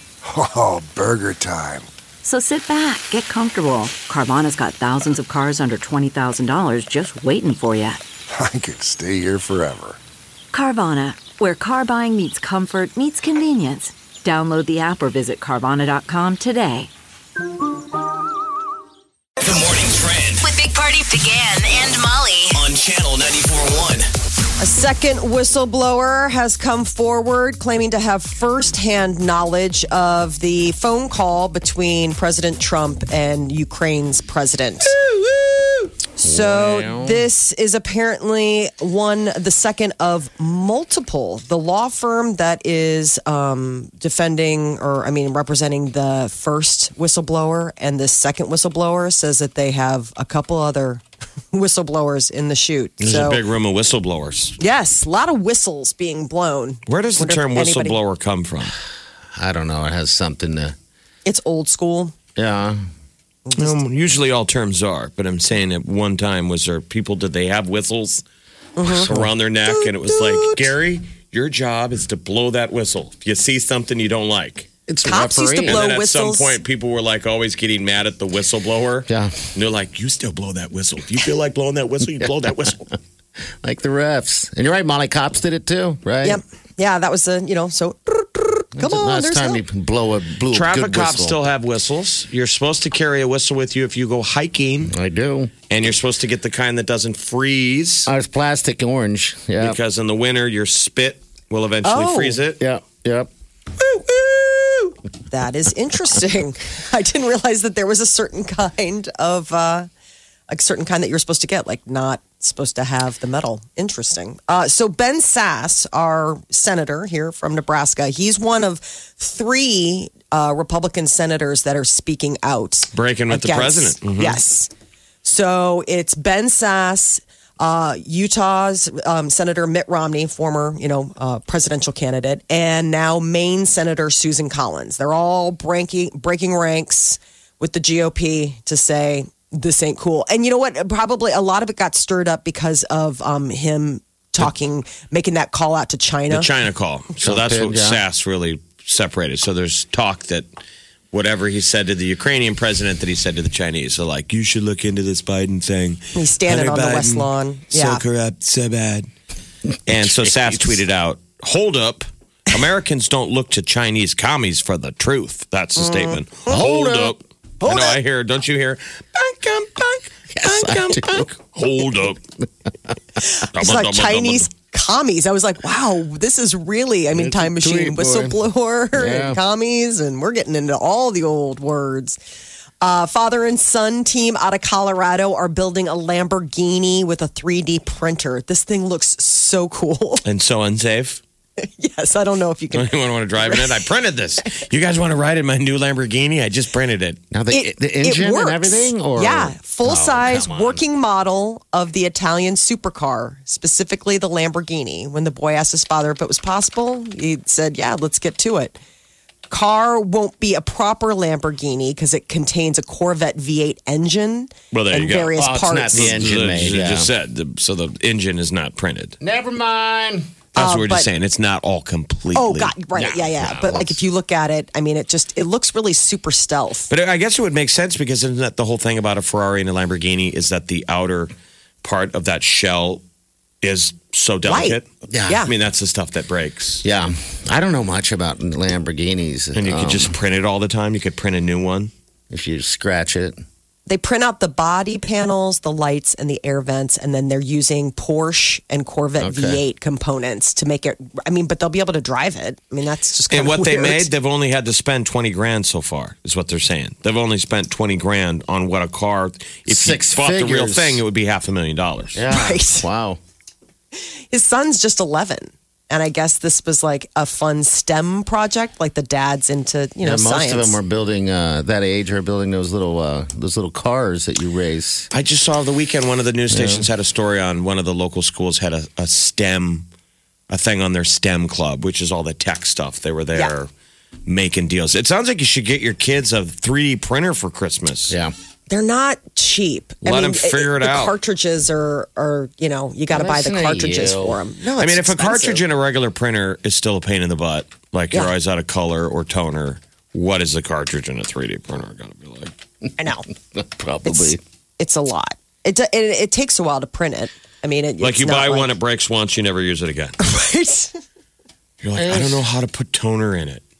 Oh, burger time. So sit back, get comfortable. Carvana's got thousands of cars under $20,000 just waiting for you. I could stay here forever. Carvana, where car buying meets comfort, meets convenience. Download the app or visit Carvana.com today. The morning trend With Big Party began and Molly. on channel 94.1. A second whistleblower has come forward claiming to have firsthand knowledge of the phone call between President Trump and Ukraine's president. So, this is apparently one, the second of multiple. The law firm that is um, defending or, I mean, representing the first whistleblower and the second whistleblower says that they have a couple other whistleblowers in the shoot. There's so, a big room of whistleblowers. Yes, a lot of whistles being blown. Where does the Wonder if term anybody- whistleblower come from? I don't know. It has something to. It's old school. Yeah. Um, usually all terms are, but I'm saying at one time, was there people, did they have whistles around their neck? And it was like, Gary, your job is to blow that whistle. If you see something you don't like. It's Cops used to refereeing. blow- and then at whistles. some point, people were like always getting mad at the whistleblower. Yeah. And they're like, you still blow that whistle. If you feel like blowing that whistle, you blow that whistle. Like the refs. And you're right, Molly. Cops did it too, right? Yep. Yeah, that was the, you know, so come When's the on. Last There's time no- you blow a blew a Traffic good cops whistle. still have whistles. You're supposed to carry a whistle with you if you go hiking, I do. and you're supposed to get the kind that doesn't freeze. I was plastic orange. Yeah. because in the winter your spit will eventually Oh. freeze it. yeah. Yep. that is interesting. I didn't realize that there was a certain kind of, uh, a certain kind that you're supposed to get, like not supposed to have the metal. Interesting. Uh, so Ben Sass, our senator here from Nebraska, he's one of three uh, Republican senators that are speaking out. Breaking with the against- president. Mhm. Yes. So it's Ben Sass, uh, Utah's um, Senator Mitt Romney, former you know uh, presidential candidate, and now Maine Senator Susan Collins. They're all breaking breaking ranks with the GOP to say this ain't cool. And you know what? Probably a lot of it got stirred up because of um, him talking, making that call out to China. The China call. So that's what Yeah. SAS really separated. So there's talk that whatever he said to the Ukrainian president that he said to the Chinese. So like you should look into this Biden thing. He's standing Hunter on the West Biden, lawn. So Yeah. corrupt, so bad. And so SAS tweeted out, Hold up. Americans don't look to Chinese commies for the truth. That's the statement. Hold, up. I know I hear, don't you hear? Bunk, um, bunk, Yes, bunk, I um, do. bunk. Hold up. It's like Chinese commies. I was like, wow, this is really, I mean, It's time a machine, tweet, boy. whistleblower, Yeah. and commies, and we're getting into all the old words. Uh, father and son team out of Colorado are building a Lamborghini with a 3D printer. This thing looks so cool. And so unsafe. yes, I don't know if you can. Anyone want to drive in it? I printed this. You guys want to ride in my new Lamborghini? I just printed it. Now the the engine and everything, or yeah, full Oh, size come on. working model of the Italian supercar, specifically the Lamborghini. When the boy asked his father if it was possible, he said, "Yeah, let's get to it." Car won't be a proper Lamborghini because it contains a Corvette V8 engine Well, there and you go. various Oh, it's not parts. the end. engine The- made, you yeah. just said. the- so the engine is not printed. Never mind. That's what we're but- just saying. It's not all completely. Oh God! Right? Yeah, yeah, yeah. yeah, but well, like, if you look at it, I mean, it just it looks really super stealth. But I guess it would make sense because isn't that the whole thing about a Ferrari and a Lamborghini is that the outer part of that shell is so delicate. Yeah. Yeah. I mean, that's the stuff that breaks. Yeah, I don't know much about Lamborghinis. And you um, could just print it all the time. You could print a new one. if you scratch it, they print out the body panels, the lights, and the air vents, and then they're using Porsche and Corvette Okay. V8 components to make it. I mean, but they'll be able to drive it. I mean, that's just kind And of what they weird. made, they've only had to spend 20 grand so far, is what they're saying. They've only spent 20 grand on what a car, if Six you bought the real figures. thing, it would be half a million dollars. yeah, Right. wow. His son's just eleven, and I guess this was like a fun STEM project. Like the dad's into you know yeah, most science. of them are building uh, that age are building those little uh, those little cars that you race. I just saw the weekend one of the news stations had a story on one of the local schools had a, a STEM, a thing on their STEM club, which is all the tech stuff. They were there making deals. It sounds like you should get your kids a 3D printer for Christmas. Yeah, they're not cheap. Let 'em figure it the out. Cartridges are, are you know, you got to buy the Listen to cartridges you. for them. No, I it's mean, if a expensive. cartridge in a regular printer is still a pain in the butt, like your Yeah. you're always out of color or toner, what is a cartridge in a 3D printer going to be like? I know Probably. it's, it's a lot. It, it it takes a while to print it. I mean, it, Like it's you not buy one, like- it breaks once, you never use it again. Right? You're like, I don't know how to put toner in it.